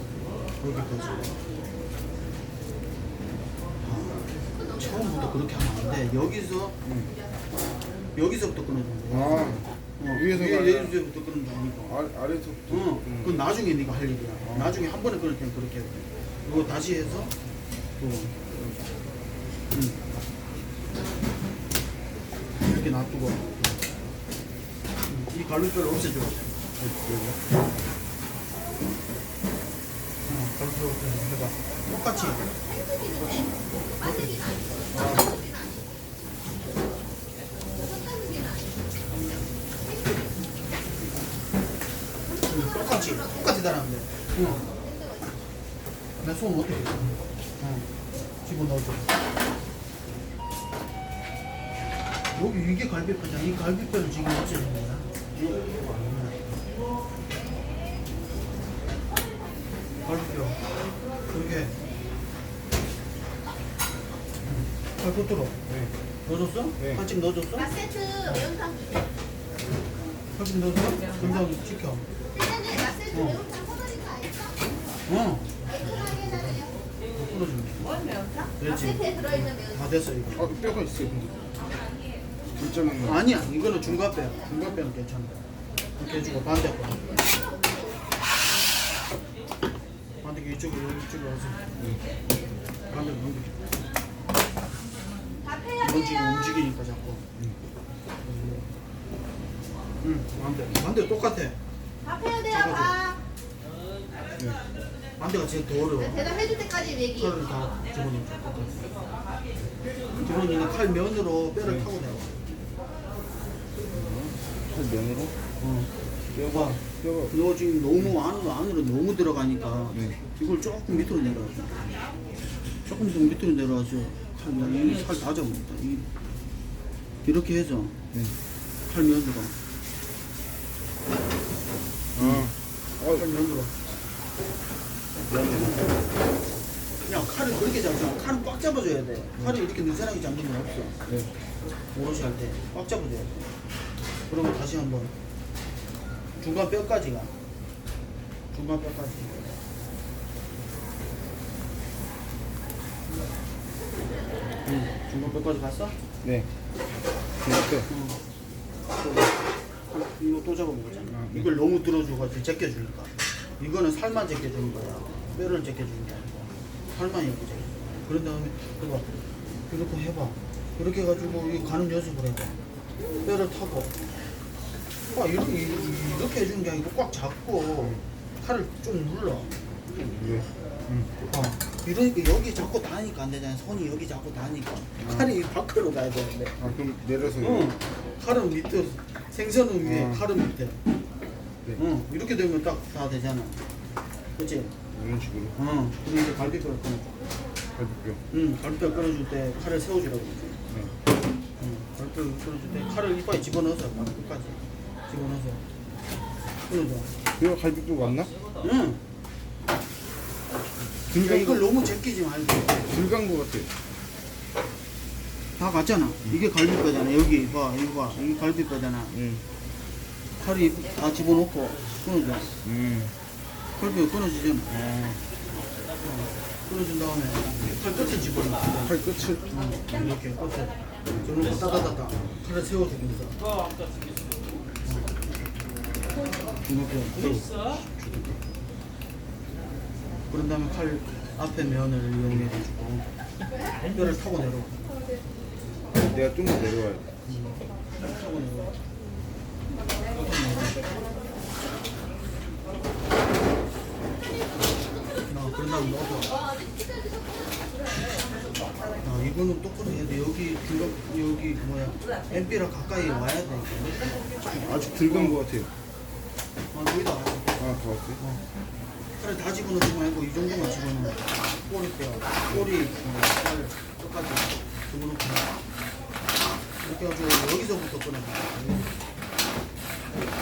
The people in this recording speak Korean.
여기까지. 아, 처음부터 그렇게 하면 안 돼. 여기서 여기서부터 끊어주는 거야 아, 어, 위에서가 위에 여기서부터 끊는 게 아니고 아, 아래서부터. 어, 음. 그건 나중에 네가 할 일이야. 어. 나중에 한 번에 끊을 때는 그렇게 해. 이거 다시 해서 또 음. 이렇게 놔두고 음, 이 갈비뼈를 없애줘. 어, 갈비뼈 없애줘. 해봐. 똑같이. 응, 똑같이 똑같이 달하면 돼. 응. 내손 어떻게? 해? 응. 집어 넣어줘. 여기 이게 갈비뼈잖아. 이 갈비뼈를 지금 없애는 거야. 갈비뼈. 이렇게. 갈비뼈로. 네. 넣어줬어? 네. 한층 넣어줬어? 나 세트 매운탕 주세요. 한층 넣어줬어? 금방 지켜. 어. 어. 그렇지. 들어있는 매운탕. 다 됐어 이거. 아, 뼈가 근데. 많네. 아니야 이거는 중간뼈야 중간뼈는 괜찮아 이렇게 해주고 반대 거 반대 거 이쪽으로 이쪽으로 와서 반대 거 반대 돼요. 움직이니까 자꾸 응 반대 반대 똑같아 밥 해야 돼요. 밥. 네. 반대가 제일 더 어려워 나 대답해줄 때까지 얘기. 칼을 다 집어넣자 집어넣으면 칼 면으로 뼈를 타고 내려 그 면으로? 어. 뼈가 뼈가. 너 지금 너무 안으로 안으로 너무 들어가니까 네. 이걸 조금 밑으로 내려와 조금 더 밑으로 내려와서 칼살다 잡는다 이, 이렇게 해서 네. 칼 면으로 아, 칼 면으로 그냥 칼을 그렇게 잡지 칼은 꽉 잡아줘야 돼 칼을 이렇게 느슨하게 잡는 건 없어 네. 오롯이 할 때 꽉 잡아줘야 돼 그러면 다시 한번 중간 뼈까지가 중간 뼈까지 응, 중간 뼈까지 갔어? 네. 중간 뼈. 응. 또, 이거 또 잡아보자. 아, 네. 이걸 너무 들어줘가지고 제껴주니까. 이거는 살만 제껴주는 거야. 뼈를 제껴주는 게 아니고. 살만 이렇게 제껴. 그런 다음에, 해봐. 이렇게 해봐. 이렇게 해가지고, 이 가는 연습을 해봐. 뼈를 타고. 꽉 이렇게, 이렇게 해주는 게 아니고 꽉 잡고, 칼을 좀 눌러. 왜? 어. 이러니까 여기 자꾸 닿으니까 안 되잖아. 손이 여기 자꾸 닿으니까. 칼이 밖으로 가야 되는데. 아 그럼 내려서 응. 칼은 밑에, 생선은 위에, 어. 칼은 밑에. 응. 이렇게 되면 딱 다 되잖아. 그치? 이런 식으로 어. 그리고 이제 갈비뼈를 끊어줘. 갈비뼈. 응. 갈비뼈 끊어줄 때 칼을 세워주라고. 네. 응. 갈비뼈 끊어줄 때 칼을 이빨에 집어넣어서 막 끝까지 집어넣어서 끊어줘. 내가 갈비뼈 맞나? 응. 그러니까 이걸 너무 제끼지 말고. 들간 거 같아. 다 갔잖아. 이게 갈비뼈잖아. 여기 봐, 이거 봐. 이게 갈비뼈잖아. 응. 칼이 다 집어넣고 끊어줘. 음. 갈비뼈 끊어지잖아. 아, 끊어준 다음에 칼 끝에 집어넣어. 팔 끝을. 이렇게 끝에. 저는 따다다다 칼을 세워주면서. 이렇게 세워. 그런 다음에 칼 앞에 면을 이용해가지고 뼈를 타고 내려. 내가 좀 더 내려와야 돼. 타고 내려. 나 그런 다음에 넣어서. 아 이거는 해야 돼. 여기 중간 여기 뭐야 엠비랑 가까이 와야 돼. 아직 들간 거 같아요. 아 돼. 아, 더 왔어요? 칼을 다 집어넣지 말고 이 정도만 집어넣어. 꼬리뼈, 꼬리, 어, 칼 끝까지 집어넣고 이렇게 해가지고 여기서부터 끊어.